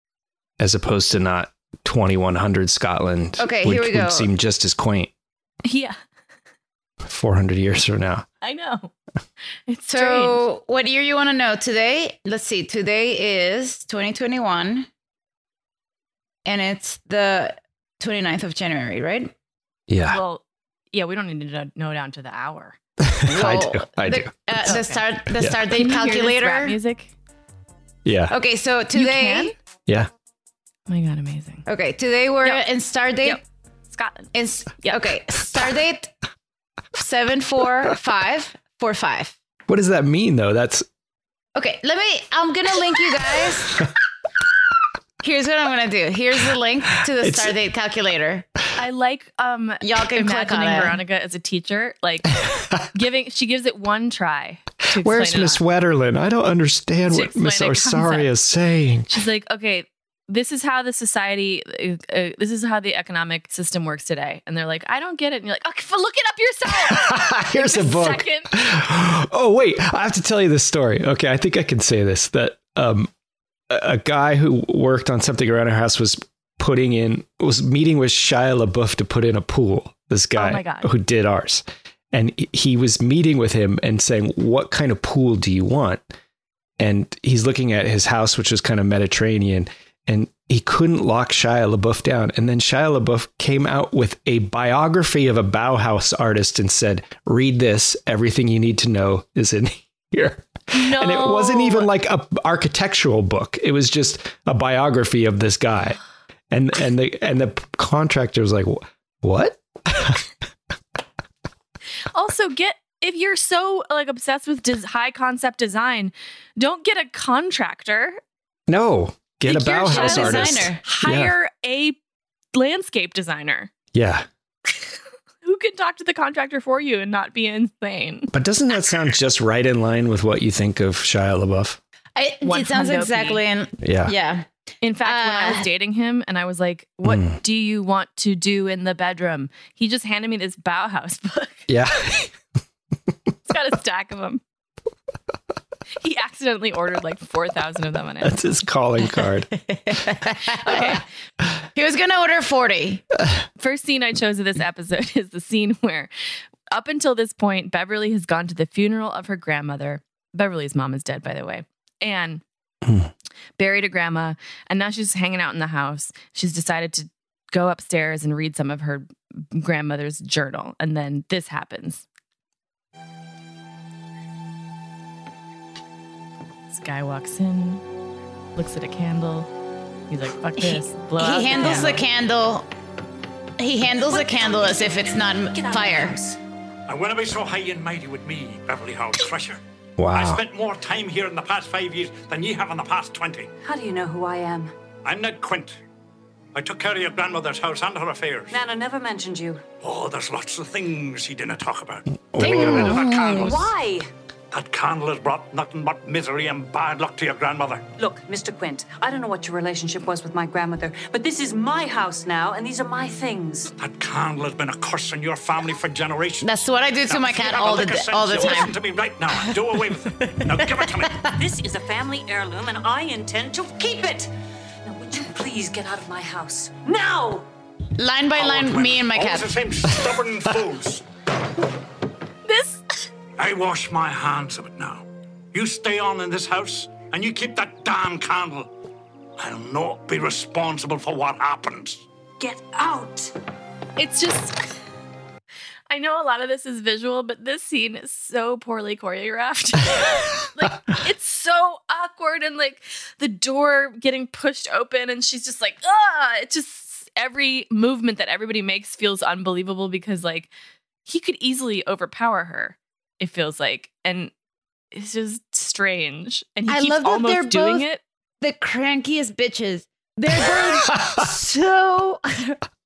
as opposed to not 2100 Scotland. Okay, which here we would go. seem just as quaint Yeah, 400 years from now. I know. It's so So, what year you want to know today? Let's see. Today is 2021, and it's the 29th of January, right? Yeah, well. Yeah, we don't need to know- know down to the hour. I Well, do. I the, do. Uh, Okay. The start, the Yeah. start Can date you hear this rap calculator. music. Yeah. Okay, so today, can? Yeah. Oh my god, amazing. okay, today we're Yep. in start date. Yep. Scotland. In, s- Yep. Okay, start date seven four five four five. What does that mean though? That's Okay, let me. I'm gonna link you guys. Here's what I'm gonna do. Here's the link to the It's- start date calculator. I like um Y'all can click on imagining it. Veronica as a teacher, like giving she gives it one try. to Where's explain it Miss all. Wetterlin? I don't understand To what Miss explain a Orsari concept. is saying. She's like, okay, this is how the society, uh, uh, this is how the economic system works today, and they're like, I don't get it, and you're like, okay, f- look it up yourself. Here's The a book. second- Oh wait, I have to tell you this story. Okay, I think I can say this that um a, a guy who worked on something around our house was putting in was meeting with Shia LaBeouf to put in a pool. This guy Oh my God. who did ours. And he- he was meeting with him and saying, "What kind of pool do you want?" And he's looking at his house which was kind of Mediterranean and he couldn't lock Shia LaBeouf down. And then Shia LaBeouf came out with a biography of a Bauhaus artist and said, "Read this. Everything you need to know is in here." no, And it wasn't even like a architectural book. It was just a biography of this guy. And and the and the contractor was like, "Wh- "What?" Also, get if you're so like obsessed with des- high concept design, don't get a contractor. No, get a Like, you're Bauhaus just a artist. designer. Hire a landscape designer Yeah. who can talk to the contractor for you and not be insane. But doesn't that sound just right in line with what you think of Shia LaBeouf? I, One it sounds hundo P. exactly in. Yeah. Yeah. In fact, when I Uh, was dating him and I was like, What Mm. do you want to do in the bedroom? He just handed me this Bauhaus book. Yeah. It's got a stack of them. He accidentally ordered like 4,000 of them on it. That's his calling card. Okay. he was gonna order forty. First scene I chose of this episode is the scene where, up until this point, Beverly has gone to the funeral of her grandmother. Beverly's mom is dead, by the way. And buried a grandma. And now she's hanging out in the house. She's decided to go upstairs and read some of her grandmother's journal. And then this happens. This guy walks in, looks at a candle. He's like, fuck this. Blow out He handles the candle. candle. He handles the candle as if it's not m- fire. I want to be so high and mighty with me, Beverly Howard Thrasher. I Wow. spent more time here in the past five years than ye have in the past twenty. How do you know who I am? I'm Ned Quint. I took care of your grandmother's house and her affairs. Nana never mentioned you. Oh, there's lots of things he didn't talk about. Whoa. That candle, Why? that candle has brought nothing but misery and bad luck to your grandmother. Look, Mr. Quint, I don't know what your relationship was with my grandmother, but this is my house now, and these are my things. That candle has been a curse on your family for generations. That's what I do to Now, my if you cat have a all the lick of all the sense, you'll Listen time. to me right now. and Do away with it. Now give it to me. This is a family heirloom, and I intend to keep it. Now, would you please get out of my house? Now! Line by line, me and my Always the cat. same stubborn fools. This I wash my hands of it now. You stay on in this house and you keep that damn candle. I'll not be responsible for what happens. Get out! It's just. I know a lot of this is visual, but this scene is so poorly choreographed. like it's so awkward and like the door getting pushed open and she's just like, ah, it just every movement that everybody makes feels unbelievable because like he could easily overpower her, it feels like. And it's just strange. And he I keeps love that almost they're doing both- it. The crankiest bitches. They're both so